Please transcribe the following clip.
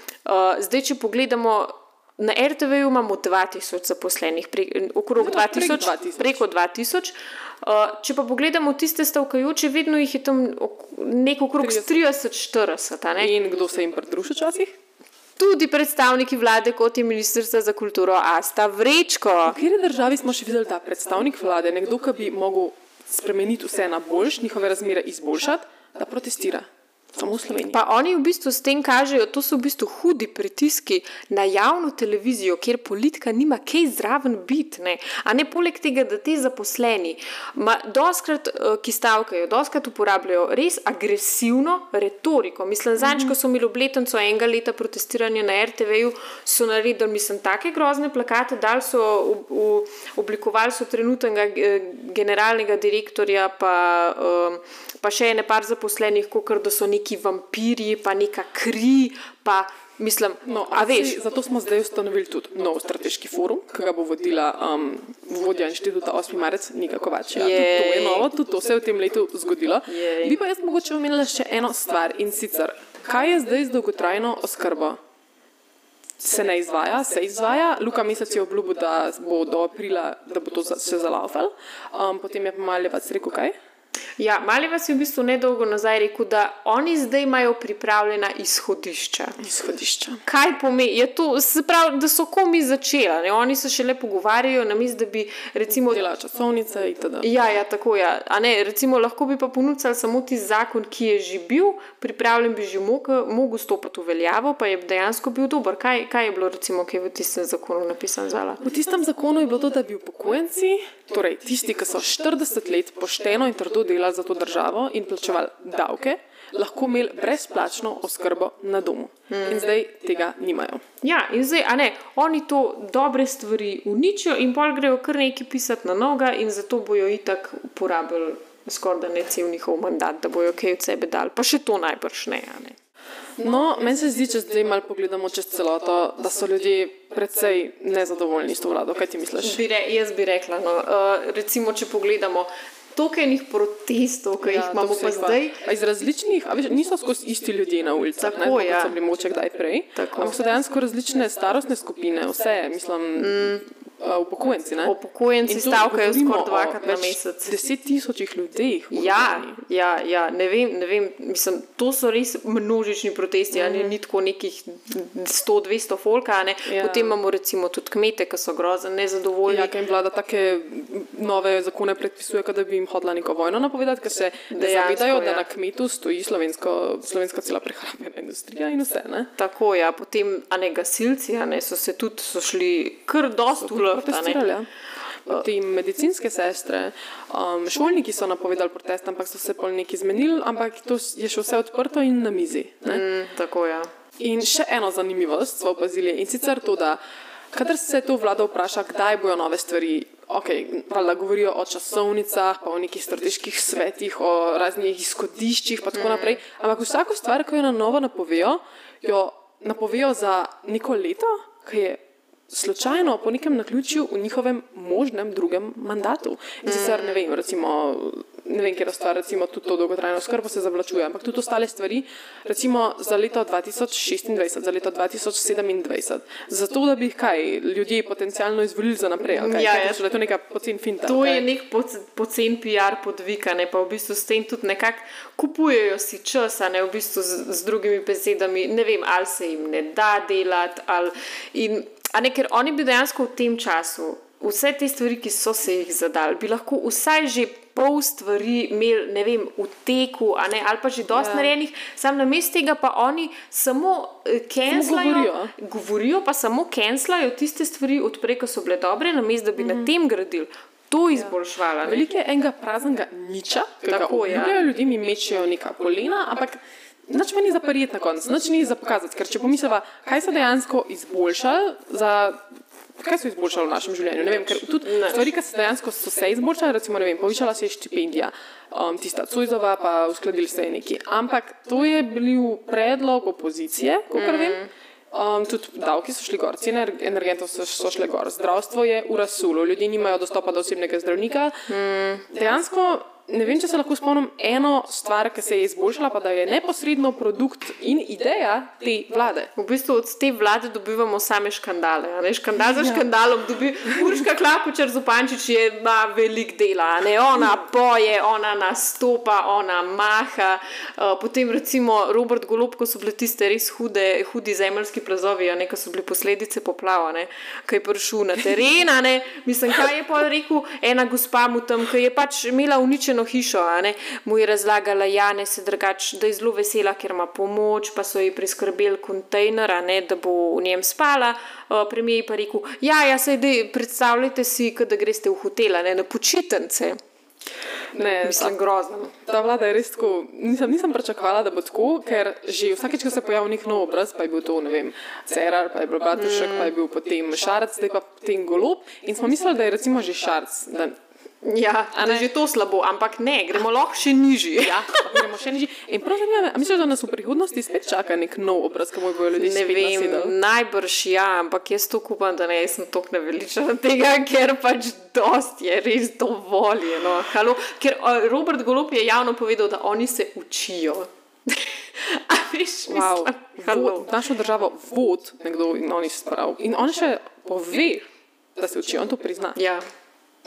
Uh, zdaj, če pogledamo, na RTV-ju imamo 2000 zaposlenih, pre, okrog Ja, prek 2000, 2000. preko 2000. Uh, če pa pogledamo tiste stavkajoče, vedno jih je tam nekaj okrog 30-40. a ne. In kdo se jim pridruži včasih? Tudi predstavniki vlade, kot je Ministrstvo za kulturo Asta Vrečko. V kateri državi smo še videli ta predstavnik vlade, nekdo, ki bi mogel spremeniti vse na boljš, njihove razmere izboljšati, da protestira? Samo v Sloveniji. Pa oni v bistvu s tem kažejo, to so v bistvu hudi pritiski na javno televizijo, kjer politika nima kaj zraven biti. Ne? A ne poleg tega, da ti zaposleni, ma, doskrat, eh, ki stavkajo, doskrat uporabljajo res agresivno retoriko. Mislim, zadnjič, ko so imeli obletnico enega leta protestiranja na RTV-ju, so naredili, mislim, take grozne plakate, dali so, v, v, oblikovali so trenutnega eh, generalnega direktorja, pa, um, pa še ene par zaposlenih, kot da so neki vampirji, pa neka kri, pa mislim, No, a veš. zato smo zdaj ustanovili tudi nov strateški forum, ki ga bo vodila um, vodja inštituta 8. marec, Nika Kovač. Ja, to je novo, tudi to se je v tem letu zgodilo. Jej. Bi pa jaz mogoče omenila še eno stvar in sicer, kaj je zdaj z dolgotrajno oskrbo? Se ne izvaja, se izvaja. Luka Mesec je obljubil, da bo do aprila, da bo to za- se zalaufal. Um, potem je pa Maljevac rekel, kaj? Ja, Mali vas je v bistvu nedolgo nazaj rekel, da oni zdaj imajo pripravljena izhodišča. Izhodišča. Kaj pomeni? Je to, se pravi, da so komi začela, ne? oni se šele pogovarjajo, namesto da bi recimo. Dela časovnice itd. Ja, ja, tako je. Ja. Recimo, lahko bi pa ponudili samo tisti zakon, ki je že bil pripravljen, bi že mogel, stopiti v veljavo, pa je dejansko bil dober. Kaj, kaj je bilo, recimo, ki je v tistem zakonu napisano zala? V tistem zakonu je bilo to, da bi upokojenci, torej tisti, ki so 40 let pošteno in trdo delali, delali za to državo in plačevali davke, lahko imeli brezplačno oskrbo na domu. In zdaj tega nimajo. Ja, in zdaj, a ne, oni to dobre stvari uničijo in pol grejo kar nekaj pisati na noga in zato bojo itak uporabili skoraj da ne cel njihov mandat, da bojo kaj od sebe dali. Pa še to najbrž ne, ne. No, meni se zdi, če zdaj malo pogledamo čez celoto, da so ljudje precej nezadovoljni s to vlado. Kaj ti misliš? Bi re, jaz bi rekla, no, uh, recimo, če pogledamo. Toliko enih protestov, ki ja, jih imamo pa zdaj. A iz različnih, a veš, niso skozi isti ljudje na ulicah, Tako, ne, tako, ja. kot so bili moče kdaj prej. Tako. Ampak so dejansko različne starostne skupine, vse, mislim, mm. Upokojenci. Ne? Upokojenci stavkajo skoraj dvakrat na mesec. Deset tisočih ljudeh. v Ja, ja, ja, ne vem, ne vem, mislim, to so res množični protesti, mm. Mhm. ni tako nekih 100-200 folka, ne. Ja. potem imamo recimo tudi kmete, ki so grozno nezadovoljni. Ja, ker jim vlada take nove zakone predpisuje, da bi jim hodila neko vojno napovedati, ker se ne zavedajo, da ja. na kmetu stoji slovensko, slovenska cela prehrambena industrija in vse. Ne? Tako, ja, potem, a ne gasilci, a ne so se tudi so šli kar dost v ne. Protestirali, ja. Potem medicinske sestre, um, šolniki so napovedali protest, ampak so se pol neki zmenili, ampak to je še vse odprto in na mizi. Ne? Mm, tako, ja. In še eno zanimivost smo opazili in sicer to, da kadar se to vlada vpraša, kdaj bojo nove stvari. Ok, valjda govorijo o časovnicah, pa o nekih strateških svetih, o raznih izhodiščih, in tako naprej. Ampak vsako stvar, ki jo na novo napovejo, jo napovejo za neko leto, ki je slučajno po nekem naključju v njihovem možnem drugem mandatu. In sicer ne vem, recimo, ne vem, kje stvar, recimo tudi to dolgotrajno skrbo se zavlačuje, ampak tudi ostale stvari, recimo za leto 2026, za leto 2027, zato da bi jih kaj ljudje potencialno izvolili za naprej. Kaj, Ja, Kaj ja. misliš, da je to neka pocen finta. To ali je kaj? nek poc- pocen PR podvika, ne pa v bistvu s tem tudi nekako kupujejo si čas, ne v bistvu z, z drugimi besedami. Ne vem, ali se jim ne da delati, ali in, a ne, ker oni bi dejansko v tem času vse te stvari, ki so se jih zadali, bi lahko vsaj že pol stvari imeli, ne vem, v teku, ne, ali pa že dosti Ja. ja. narejenih, sam na mestu tega pa oni samo kenslajo, govorijo. govorijo, pa samo kenslajo tiste stvari odprej, ki so bile dobre, na mestu, da bi mm. na tem gradili. To izboljšvala. ne. Veliko je enega praznega niča, ki ga ja. obljubljajo ljudem in mečejo neka polena, ampak nič meni za parijet na koncu, nič ni za pokazati. Ker če pomisliva, kaj so dejansko izboljšali za. Kaj so izboljšali v našem življenju? Ne vem, ker tudi Nič. stvari, ki so dejansko so se izboljšale, recimo, ne vem, povišala se je štipendija, um, tista Cujzova, pa uskladili se je neki. Ampak to je bil predlog opozicije, kot mm. vem. Um, tudi davki so šli gor, cene ener- energentov so, so šle gor, zdravstvo je v rasulu, ljudje nimajo dostopa do osebnega zdravnika. Mm. Dejansko ne vem, če se lahko spomnim eno stvar, ki se je izboljšala, pa da je neposredno produkt in ideja te vlade. V bistvu od te vlade dobivamo same škandale. Ne? Škandal za škandalom dobi Urška Klakočar Zupančič je ima velik dela. Ne? Ona poje, ona nastopa, ona maha. Uh, potem recimo Robert Golob, ko so bile tiste res hude, hudi zemeljski plazovi, ne, ko so bile posledice poplav, a ne, ki je prišel na teren. Mislim, kaj je pa rekel ena gospa mu tam, ki je pač imela uničeno hišo, ne, mu je razlagala, Jane se drugače, da je zelo vesela, ker ima pomoč, pa so ji priskrbeli kontejner, ne, da bo v njem spala. Uh, Premijer je pa rekel, ja, ja, sej, dej, predstavljajte si, da greste v hotel, ne, na počitnice. Ne, Mislim, grozno. Ta vlada je res tako. Nisem, nisem pričakovala, da bo tako, ker že vsakeč, ko se pojavi nek nov obraz, pa je bil to, ne vem, Cerar, pa je bil Bratušek, mm. pa je bil potem Šarc, zdaj pa potem Golob. In smo mislili, da je recimo že Šarc. Da, Ja, a ne že to slabo, ampak ne, gremo lahko še nižje. ja, gremo še nižje. In prav zanima me, misliš, da nas v prihodnosti spet čaka nek nov obraz, ki mu bojo ljudje Ne vem, nasedali? najbrž ja, ampak jaz to upam, da ne jaz sem tako naveličena tega, ker pač dost je res dovoljeno. Halo? Ker Robert Golop je javno povedal, da oni se učijo. A veš, Wow. Vod, našo državo vod nekdo in oni sprav. In on še pove, da se učijo, on to prizna. Ja.